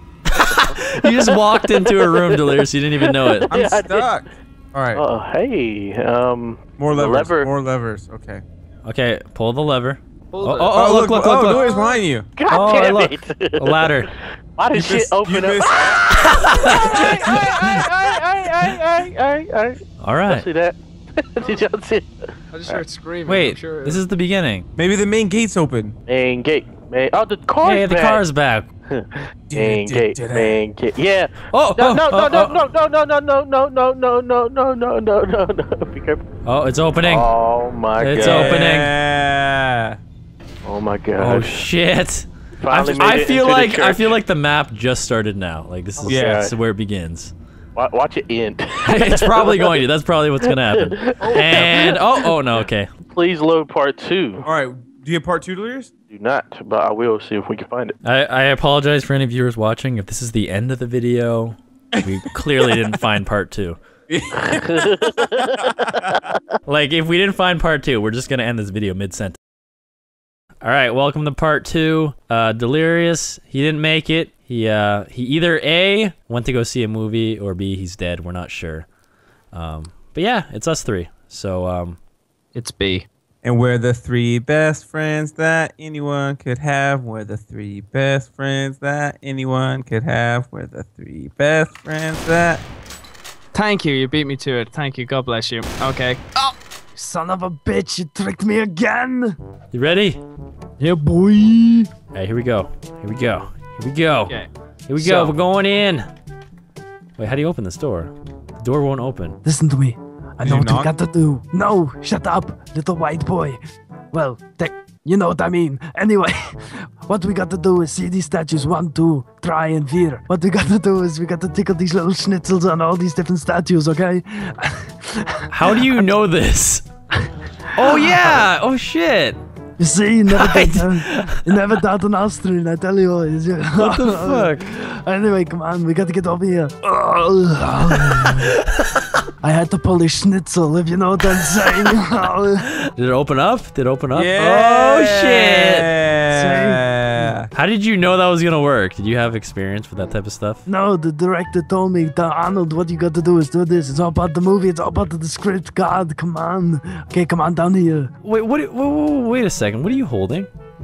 You just walked into a room, Delirious. You didn't even know it. I'm Yeah, I did. stuck. All right. Oh, hey. Um. more levers. lever. More levers. Okay. Okay, pull the lever. Hold Oh, it. oh, oh, look, look, look, oh, look. door's behind you. God Oh, damn look. it. A ladder. Why did shit missed- open you up? missed- I All right. see that. Did y'all see? I just heard screaming. Wait, sure this is the beginning. Maybe the main gate's open. Main gate. Main. Oh, the car's Hey, the back. car's back. Main gate. Main gate. Yeah. Oh, No, oh, no, oh, no, oh. no, no, no, no, no, no, no, no, no, no, no, no, no. Be careful. Oh, it's opening. Oh my god. It's opening. Oh my god. Oh shit. Finally I, I feel like I feel like the map just started now. Like this is Yeah. this is where it begins. Watch it end. it's probably going to. That's probably what's gonna happen. And oh oh no okay. Please load part two. All right. Do you have part two, Delirious? Do not, but I will see if we can find it. I, I apologize for any viewers watching. If this is the end of the video, we clearly didn't find part two. like if we didn't find part two, we're just gonna end this video mid sentence. All right, welcome to part two. Uh, Delirious, he didn't make it. He uh, he either a went to go see a movie or b he's dead. We're not sure. Um, but yeah, it's us three. So um, It's B. And we're the three best friends that anyone could have. We're the three best friends that anyone could have. We're the three best friends that. Thank you. You beat me to it. Thank you. God bless you. Okay. Oh, son of a bitch, you tricked me again. you ready? Yeah, boy. All right, here we go. Here we go. Here we go. Okay. Here we go. We're going in. Wait, how do you open this door? The door won't open. Listen to me. I know what we got to do. No, shut up, little white boy. Well, te- you know what I mean. Anyway, what we got to do is see these statues one, two, try, and fear. What we got to do is we got to tickle these little schnitzels on all these different statues, okay? How do you know this? Oh yeah. Oh shit. You see, you never did that. You never done an Austrian, I tell you. What What the fuck? Anyway, come on, we got to get over here. I had to pull a schnitzel, if you know what I'm saying. Did it open up? Did it open up? Yeah. Oh shit. Yeah. Yeah. How did you know that was gonna work? Did you have experience with that type of stuff? No, the director told me, "Da- Arnold, what you got to do is do this. It's all about the movie. It's all about the script. God, come on. Okay, come on down here. Wait, what? Wait, wait, wait a second. What are you holding?